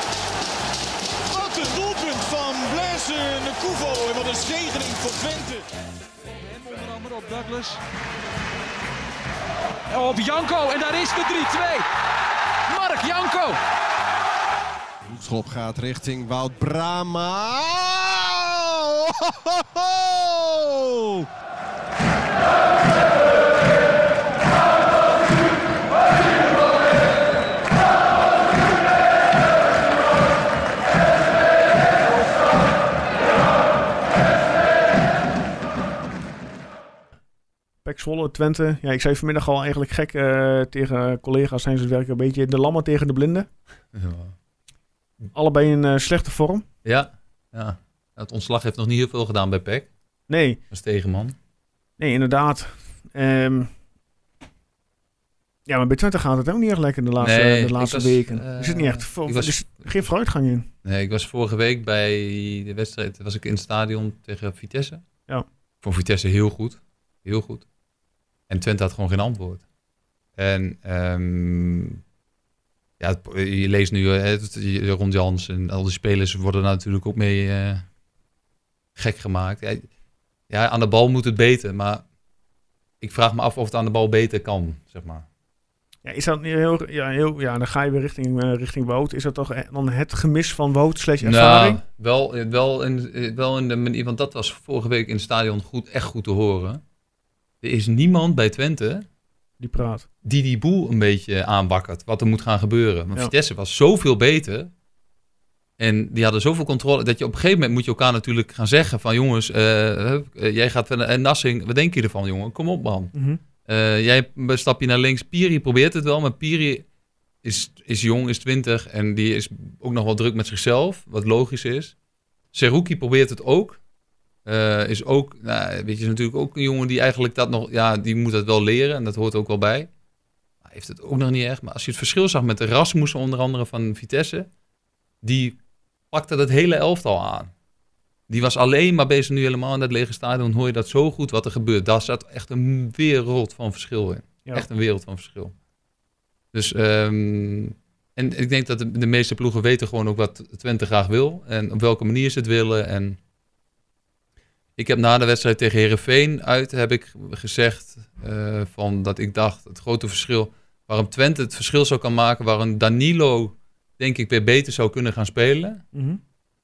Wat een doelpunt van Blaise de Kuvo en wat een zegening voor Twente. En onder andere op Douglas. Op Janko en daar is de 3-2. Mark Janko. Schop gaat richting Wout Brama. Oh, ho, ho, ho! Pek Zwolle, Twente. Ja, ik zei vanmiddag al eigenlijk gek eh, tegen collega's. Zijn ze werken een beetje de lammer tegen de blinden. Allebei in eh, slechte vorm. Ja, ja. Het ontslag heeft nog niet heel veel gedaan bij PEC Nee, als tegenman. nee, inderdaad. Ehm, ja, maar bij Twente gaat het ook niet echt lekker de laatste, Nee, de laatste was, weken. eh, er zit niet echt was- er is geen vooruitgang in. Nee, ik was vorige week bij de wedstrijd, was ik in het stadion tegen Vitesse. Ja. Vond Vitesse heel goed, heel goed. En Twente had gewoon geen antwoord. En ehm, ja, je leest nu, eh, het- je- Ron Jans en al die spelers worden daar natuurlijk ook mee eh, gek gemaakt. Ja, aan de bal moet het beter, maar ik vraag me af of het aan de bal beter kan, zeg maar. Ja, is dat niet heel, ja, heel, ja, dan ga je weer richting, eh, richting Wout. Is dat toch dan het gemis van Wout slash ervaring? Nou, wel, wel, in, wel in de manier, want dat was vorige week in het stadion goed, echt goed te horen. Er is niemand bij Twente Die praat. die die boel een beetje aanwakkert, wat er moet gaan gebeuren. Want Ja. Vitesse was zoveel beter en die hadden zoveel controle, dat je op een gegeven moment moet je elkaar natuurlijk gaan zeggen van jongens, eh, eh, jij gaat verder, en Nassing, wat denk je ervan jongen? Kom op man. Mhm. Eh, jij een stapje naar links. Piri probeert het wel, maar Piri is, is jong, is 20 en die is ook nog wel druk met zichzelf, wat logisch is. Seruki probeert het ook. Eh, is ook, nou, weet je, is natuurlijk ook een jongen die eigenlijk dat nog, ja, die moet dat wel leren en dat hoort ook wel bij. Hij heeft het ook nog niet echt, maar als je het verschil zag met de Rasmussen onder andere van Vitesse, die pakte dat hele elftal aan. Die was alleen maar bezig nu helemaal in dat lege stadion. Hoor je dat zo goed wat er gebeurt. Daar zat echt een wereld van verschil in. Ja. Echt een wereld van verschil. Dus, ehm, en ik denk dat de, de meeste ploegen weten gewoon ook wat Twente graag wil. En op welke manier ze het willen. En ik heb na de wedstrijd tegen Herenveen uit heb ik gezegd eh, van dat ik dacht het grote verschil waarom Twente het verschil zou kan maken, waarom Danilo denk ik weer beter zou kunnen gaan spelen Mhm.